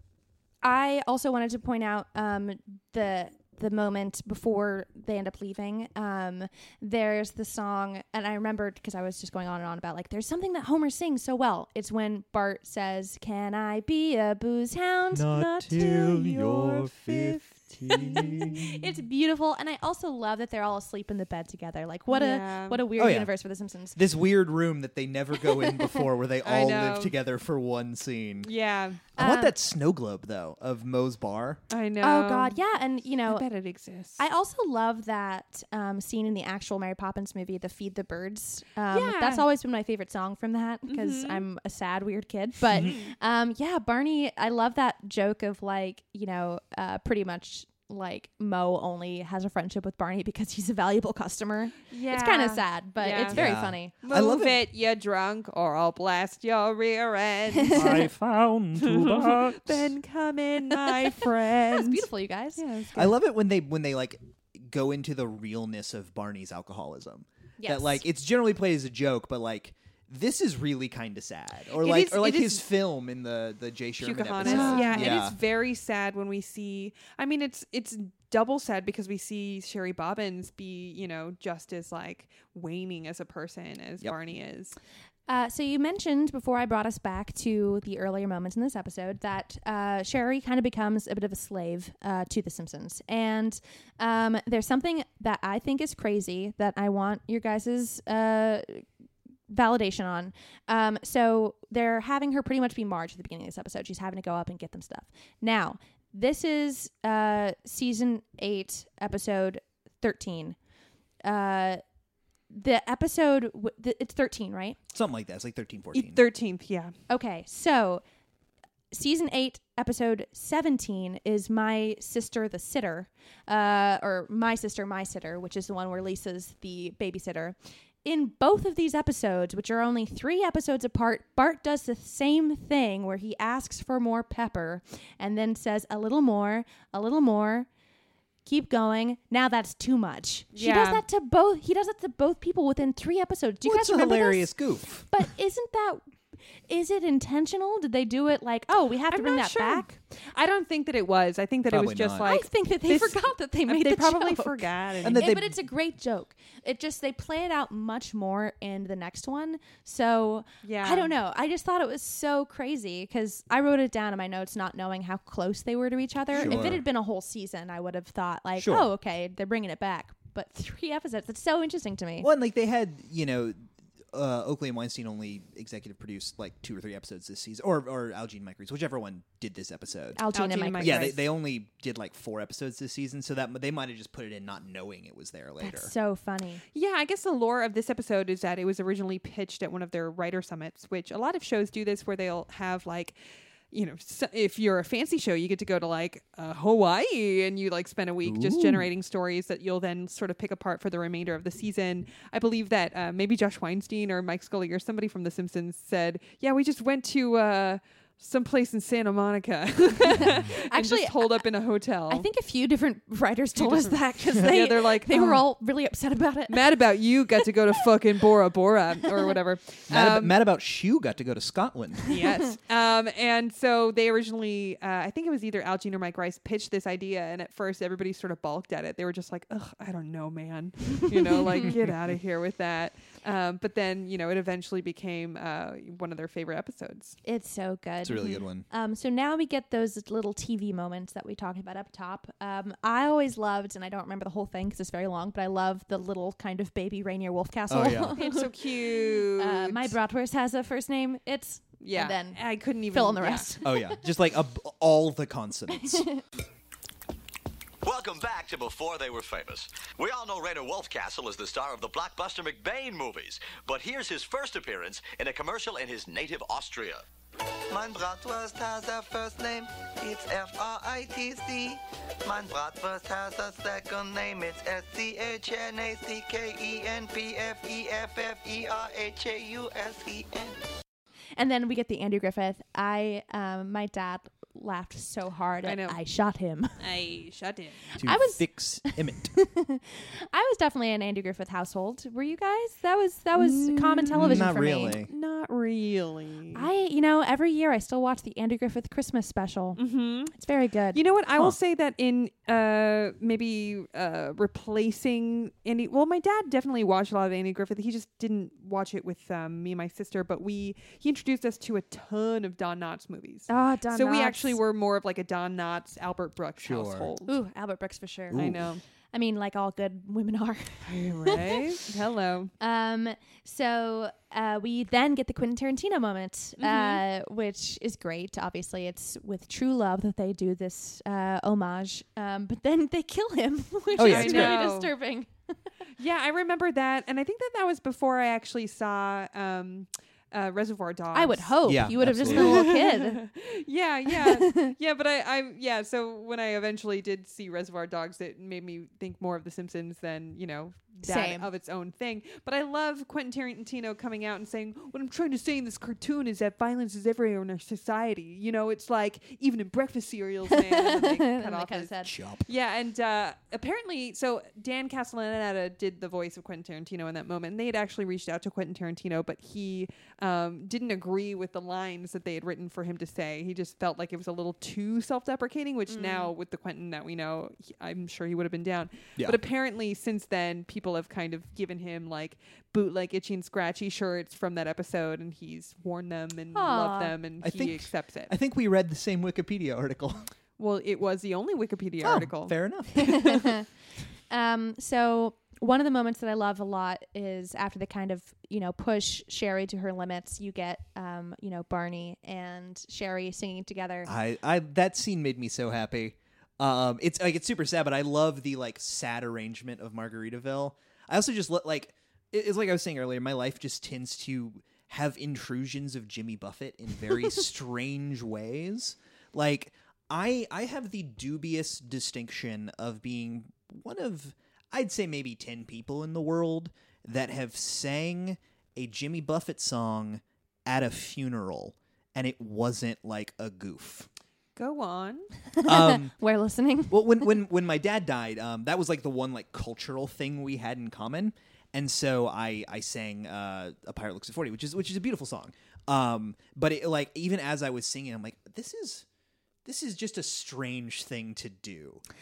I also wanted to point out um, the the moment before they end up leaving. Um, there's the song, and I remembered because I was just going on and on about like there's something that Homer sings so well. It's when Bart says, "Can I be a booze hound?" till you're 15. it's beautiful, and I also love that they're all asleep in the bed together. Like what Yeah. a what a weird Oh, yeah. universe for The Simpsons. This weird room that they never go in before, where they I all know. live together for one scene. Yeah. Uh, I want Um, that snow globe though of Moe's bar. I know. Oh God, yeah, and you know, I bet it exists. I also love that um, scene in the actual Mary Poppins movie, the "Feed the Birds." Um, Yeah. that's always been my favorite song from that because Mhm. I'm a sad, weird kid. But um, yeah, Barney, I love that joke of like, you know, uh, pretty much like Mo only has a friendship with Barney because he's a valuable customer. it's kind of sad, but it's very funny. I love it. you drunk, or I'll blast your rear end. I found two bucks. then come in, my friend. That was beautiful, you guys. Yeah, I love it when they when they like go into the realness of Barney's alcoholism. Yes. That like it's generally played as a joke, but like this is really kind of sad. Or It like is- or like it his is- film in the the Jay Sherman Pocahontas. episode. Yeah, and it's very sad when we see. I mean, it's it's double sad because we see Sherry Bobbins be you know just as like waning as a person as Barney is. Uh, so you mentioned before I brought us back to the earlier moments in this episode that uh, Sherry kind of becomes a bit of a slave uh, to The Simpsons, and um, there's something that I think is crazy that I want your guys's uh, validation on. Um, so they're having her pretty much be Marge at the beginning of this episode. She's having to go up and get them stuff. Now this is uh, season eight, episode thirteen. Uh, the episode w- th- it's 13 right Something like that. It's like 13, 14. E, Thirteenth, yeah. okay so season 8 episode 17 is my sister the sitter uh, or my sister my sitter which is the one where lisa's the babysitter in both of these episodes, which are only three episodes apart, Bart does the same thing where he asks for more pepper and then says, a little more, a little more. Keep going. Now that's too much. She does Yeah. that to both. He does that to both people within three episodes. Do you guys What's a remember this? hilarious goof? But isn't that is it intentional? Did they do it like, oh, we have to bring that back? I don't think that it was. I think that it Probably was just not. like I think that they this- forgot that they made They the probably joke. forgot and- and And that they- but it's a great joke. It just they play it out much more in the next one. So Yeah. I don't know. I just thought it was so crazy because I wrote it down in my notes, not knowing how close they were to each other. If Sure. it had been a whole season, I would have thought like, Sure. oh, okay, they're bringing it back. But three episodes. That's so interesting to me. Well, and like they had, you know, uh, Oakley and Weinstein only executive produced like two or three episodes this season, or or Algene and Mike Reese, whichever one did this episode. Algene and Algene and Mike Mike Yeah, they, Reese. they only did like four episodes this season, so that they might have just put it in not knowing it was there later. So funny. Yeah, I guess the lore of this episode is that it was originally pitched at one of their writer summits, which a lot of shows do this where they'll have like you know, s if you're a fancy show, you get to go to like uh, Hawaii and you like spend a week just Ooh. generating stories that you'll then sort of pick apart for the remainder of the season. I believe that uh, maybe Josh Weinstein or Mike Scully or somebody from The Simpsons said, "Yeah, we just went to uh, some place in Santa Monica, actually just holed up in a hotel." I think a few different writers Few told us that different- because Yeah, they they're like, they were "Oh." all really upset about it. mad about you got to go to fucking Bora Bora or whatever. Mad, ab- Um, mad about Shu got to go to Scotland. yes. Um, and so they originally, uh, I think it was either Algene or Mike Rice pitched this idea, and at first everybody sort of balked at it. They were just like, "Ugh, I don't know, man," you know, like get out of here with that. Um, but then, you know, it eventually became uh, one of their favorite episodes. It's so good. It's a really good one. Um, so now we get those little TV moments that we talked about up top. Um, I always loved, and I don't remember the whole thing because it's very long, but I love the little kind of baby Rainier Wolfcastle. Oh, yeah. It's so cute. Uh, my bratwurst has a first name. It's Yeah. And then I couldn't even fill in the rest. Oh yeah, just like a, all the consonants. Welcome back to Before They Were Famous. We all know Rainer Wolfcastle is the star of the blockbuster McBain movies, but here's his first appearance in a commercial in his native Austria. Mein Bratwurst has a first name, it's F R I T C. Mein Bratwurst has a second name, it's S C H N A C K E N P F E F F E R H A U S E N. And then we get the Andrew Griffith. I, um, my dad laughed so hard. I at know. I shot him. I shut in. I was- fix Emmett. I was definitely an Andrew Griffith household. Were you guys? That was that was common Mm, television. not for really. Me. Not really. I, you know, every year I still watch the Andrew Griffith Christmas special. Mm-hmm. It's very good. You know what? I will say that in uh, maybe uh, replacing Andy. Well, my dad definitely watched a lot of Andy Griffith. He just didn't watch it with um, me and my sister, but we he introduced us to a ton of Don Knotts movies. Ah, Don So we Knotts. actually were more of like a Don Knotts, Albert Brooks Sure. household. Ooh, Albert Brooks for sure. I Ooh. know. I mean, like all good women are. Right? Hello. Um, so uh, we then get the Quentin Tarantino moment, Mhm. uh, which is great. Obviously, it's with True Love that they do this uh, homage, um, but then they kill him, which Oh, yeah, is it's really great. disturbing. Yeah, I remember that, and I think that that was before I actually saw um, uh, Reservoir Dogs. I would hope Yeah, you would have just been a little absolutely. kid. yeah, yeah, yeah. But I, I, yeah. So when I eventually did see Reservoir Dogs, it made me think more of The Simpsons than you know that Same. of its own thing. But I love Quentin Tarantino coming out and saying, "What I'm trying to say in this cartoon is that violence is everywhere in our society. You know, it's like even in breakfast cereals, man." And then they cut And they off cut his his head. Chop. yeah, and uh, apparently, so Dan Castellaneta did the voice of Quentin Tarantino in that moment. And they had actually reached out to Quentin Tarantino, but he um, didn't agree with the lines that they had written for him to say. He just felt like it was a little too self-deprecating. Which Mm. now, with the Quentin that we know, he- I'm sure he would have been down. Yeah. But apparently, since then, people have kind of given him like bootleg itchy and scratchy shirts from that episode, and he's worn them and Aw. loved them, and I he think- accepts it. I think we read the same Wikipedia article. well, it was the only Wikipedia Oh, article. fair enough. Um, so one of the moments that I love a lot is after they kind of, you know, push Sherry to her limits, you get, um, you know, Barney and Sherry singing together. I, I that scene made me so happy. Um, it's like it's super sad, but I love the like sad arrangement of Margaritaville. I also just lo- like it- it's like I was saying earlier. My life just tends to have intrusions of Jimmy Buffett in very strange ways. Like I I have the dubious distinction of being one of I'd say maybe 10 people in the world that have sang a Jimmy Buffett song at a funeral and it wasn't like a goof. Go on. Um, We're listening. well, when when when my dad died, um, that was like the one like cultural thing we had in common, and so I I sang uh, "A Pirate Looks at 40, which is which is a beautiful song. Um, but it like even as I was singing, I'm like, this is this is just a strange thing to do.